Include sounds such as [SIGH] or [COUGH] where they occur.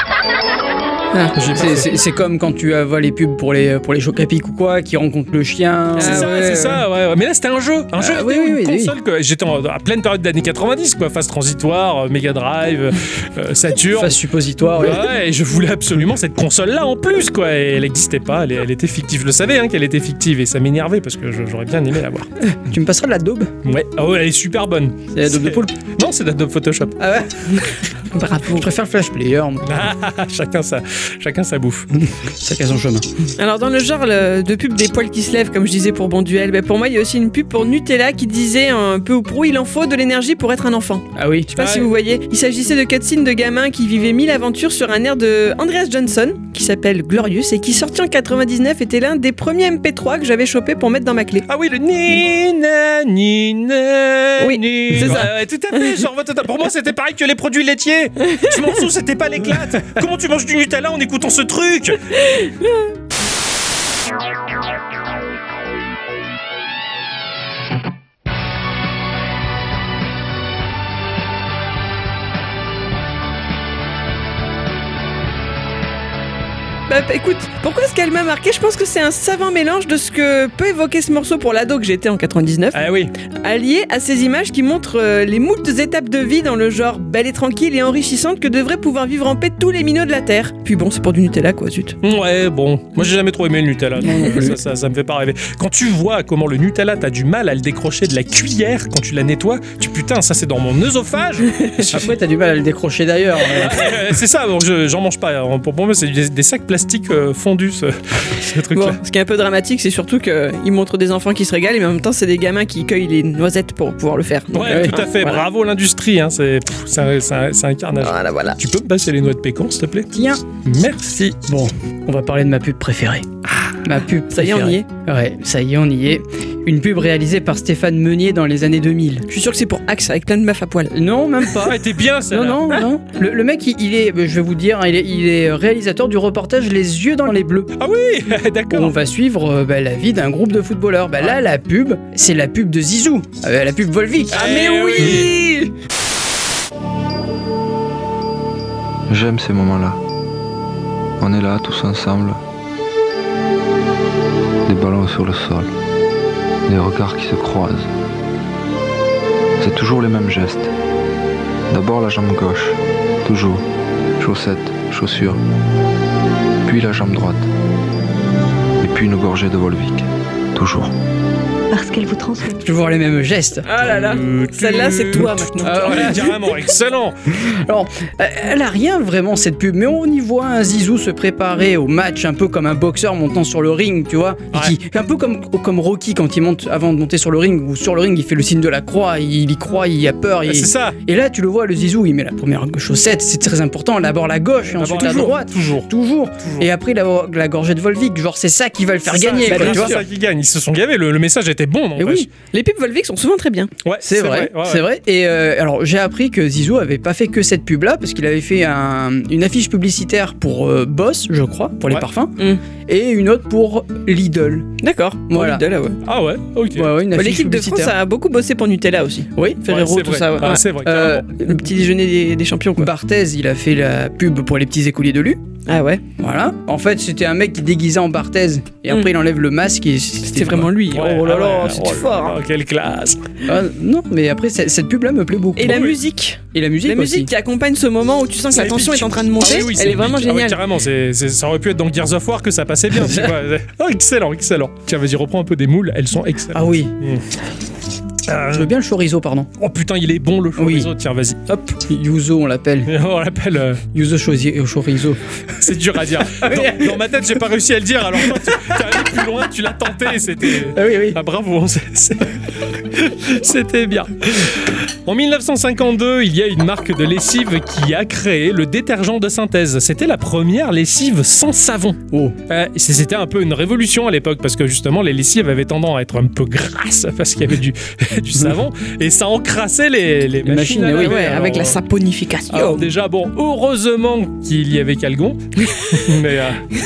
Ah, c'est- C'est c'est comme quand tu vois les pubs pour les, euh, pour les chocs à pic ou quoi, qui rencontrent le Ah, chien. Euh, C'est ça, ouais, c'est Ah ouais. ça, ouais, ouais. Mais là, c'était un jeu, un Ah, jeu oui, vidéo, oui, une oui, oui. console que j'étais en- à pleine période d'années 90, quoi. Phase transitoire, euh, Mega Drive, euh, Saturn. Face suppositoire. ouais. Ouais, et je voulais absolument cette console-là en plus, quoi. Et elle n'existait pas, elle, elle était fictive. Je le savais hein, qu'elle était fictive et ça m'énervait parce que je- j'aurais bien aimé la voir. Tu me passeras de la daube Ouais, ah ouais, elle est super bonne. C'est la daube de poulpe Non, c'est d'Adobe Photoshop. [LAUGHS] Ah ouais Je préfère le Flash Player. moi. chacun, sa, chacun sa bouffe. Chacun son chemin. Alors dans le genre le- de pub des poils qui se lèvent, comme je disais pour Bon Duel, bah, pour moi il y a aussi une pub pour Nutella qui disait un peu ou prou, il en faut de l'énergie pour être un enfant. Ah oui. Je sais pas Ouais. si vous voyez. Il s'agissait de cutscenes de gamins qui vivaient mille aventures sur un air de Andreas Johnson, qui s'appelle Glorious et qui sorti en 99 était l'un des premiers MP3 que j'avais chopé pour mettre dans ma clé. Ah oui, le Nina, Nina. Oui, c'est ça. tout à fait. Genre, tout à- pour moi, c'était pareil que les produits laitiers. Je m'en souviens, c'était pas l'éclate. Comment tu manges du Nutella en écoutant ce truc Bah, bah, écoute, pourquoi est-ce qu'elle m'a marqué Je pense que c'est un savant mélange de ce que peut évoquer ce morceau pour l'ado que j'étais en 99, Ah oui. allié à ces images qui montrent euh, les moultes étapes de vie dans le genre belle et tranquille et enrichissante que devraient pouvoir vivre en paix tous les minots de la Terre. Puis bon, c'est pour du Nutella quoi, zut. Ouais, bon. Moi, j'ai jamais trop aimé le Nutella. donc, euh, ça, ça, ça me fait pas rêver. Quand tu vois comment le Nutella, t'as du mal à le décrocher de la cuillère quand tu la nettoies, tu putain, ça c'est dans [LAUGHS] mon œsophage. Après, Ah, t'as du mal à le décrocher d'ailleurs. mais- Euh, c'est ça, bon, je- j'en mange pas. Pour pour moi, c'est des, des sacs plastiques euh, fondus, ce, ce truc-là. Bon, ce qui est un peu dramatique, c'est surtout qu'ils montrent des enfants qui se régalent, mais en même temps, c'est des gamins qui cueillent les noisettes pour pouvoir le faire. Donc, Ouais, euh, tout à fait. voilà. Bravo l'industrie, hein, c'est pff, c'est un, c'est un- c'est un carnage. Voilà, voilà. Tu peux me passer les noix de pécan, s'il te plaît Tiens. Merci. Bon, on va parler de ma pub préférée. Ma pub Ça y est, on y préférée. est. Ouais, ça y est, on y est. Une pub réalisée par Stéphane Meunier dans les années 2000. Je suis sûr que c'est pour Axe avec plein de meufs à poil. Non, même pas. Ah, t'es bien, ça. Non, là. non, non. [LAUGHS] Le, le mec, il, il est, je vais vous dire, hein, il est, il est euh, réalisateur du reportage Les yeux dans les bleus. Ah oui, [LAUGHS] On d'accord. va suivre euh, bah, la vie d'un groupe de footballeurs. Bah, là, la pub, c'est la pub de Zizou. Euh, la pub Volvic. Ah, mais Eh oui. J'aime ces moments-là. On est là tous ensemble. Des ballons sur le sol. Des regards qui se croisent. C'est toujours les mêmes gestes. D'abord la jambe gauche. Toujours. Chaussettes, chaussures. Puis la jambe droite. Et puis une gorgée de Volvic. Toujours. Parce qu'elle vous transmet. Toujours les mêmes gestes. Ah là là, celle-là c'est toi maintenant. Ah, [LAUGHS] voilà. Carrément, excellent Alors, euh, elle a rien vraiment cette pub, mais on y voit un Zizou se préparer au match, un peu comme un boxeur montant sur le ring, tu vois. Qui- un peu comme, comme Rocky quand il monte avant de monter sur le ring, ou sur le ring il fait le signe de la croix, il y croit, il a peur. il- Ah, c'est ça. Et là tu le vois, le Zizou, il met la première chaussette, c'est très important, d'abord la gauche, et ensuite la toujours, droite. Toujours. Toujours. Et après la, la gorgée de Volvic, genre c'est ça qui va le faire C'est ça, gagner. c'est quoi, bien tu vois. ça qui gagne. Ils se sont gavés. Le, le message était bon, non Et oui, les pubs Volvic sont souvent très bien. Ouais, C'est vrai, ouais, ouais. c'est vrai. Et euh, alors j'ai appris que Zizou avait pas fait que cette pub là parce qu'il avait fait un- une affiche publicitaire pour euh, Boss, je crois, pour les Ouais. parfums, et une autre pour Lidl. D'accord. Voilà. Lidl, ah ouais. Ah ouais, ok. Ouais, ouais, une Bah, affiche L'équipe de publicitaire. France a beaucoup bossé pour Nutella aussi. Oui, Ferrero, Ouais, c'est tout vrai. ça. ouais. Ah, Ouais. c'est vrai, Euh, carrément. le [LAUGHS] petit déjeuner des, des champions. Quoi. Barthez, il a fait la pub pour les petits écoliers de Lu. Ah ouais. Voilà. En fait, c'était un mec qui déguisait en Barthez et Mm. après il enlève le masque. et C'était vraiment lui. Ouais, oh là ah là, ouais, c'était oh là fort. hein. là, Quelle classe. Ah, non, mais après c'est- cette pub là me plaît beaucoup. Et la musique. Et la musique La musique aussi. qui accompagne ce moment où tu sens que la C'est tension épique. est en train de monter. Ah oui, oui, elle c'est est vraiment épique. Ah oui, géniale. carrément, c'est- c'est- ça aurait pu être dans Gears of War que ça passait bien. [LAUGHS] tu vois. Ah, excellent, excellent. Tiens, vas-y, reprends un peu des moules. Elles sont excellentes. Ah oui. Mm. Ah, Je veux bien le chorizo, pardon. Oh putain, il est bon le chorizo. Tiens, vas-y. [LAUGHS] Hop, Yuzo on l'appelle. On l'appelle. euh, Yuzo choisi- chorizo. c'est dur à [LAUGHS] dire. Dans, dans ma tête, j'ai pas réussi à le dire. Alors toi, tu t'es allé plus loin, tu l'as tenté. et C'était. Ah oui, oui. Ah bravo, [LAUGHS] on s'est- c'est- c'était bien. En 1952, il y a une marque de lessive qui a créé le détergent de synthèse. C'était la première lessive sans savon. Oh. Euh, c'est- c'était un peu une révolution à l'époque parce que justement les lessives avaient tendance à être un peu grasses [LAUGHS] parce qu'il y avait du, du savon et ça encrassait les, les machines. à laver. ouais, avec Alors, la saponification. alors déjà, bon, heureusement qu'il y avait Calgon. mais. euh,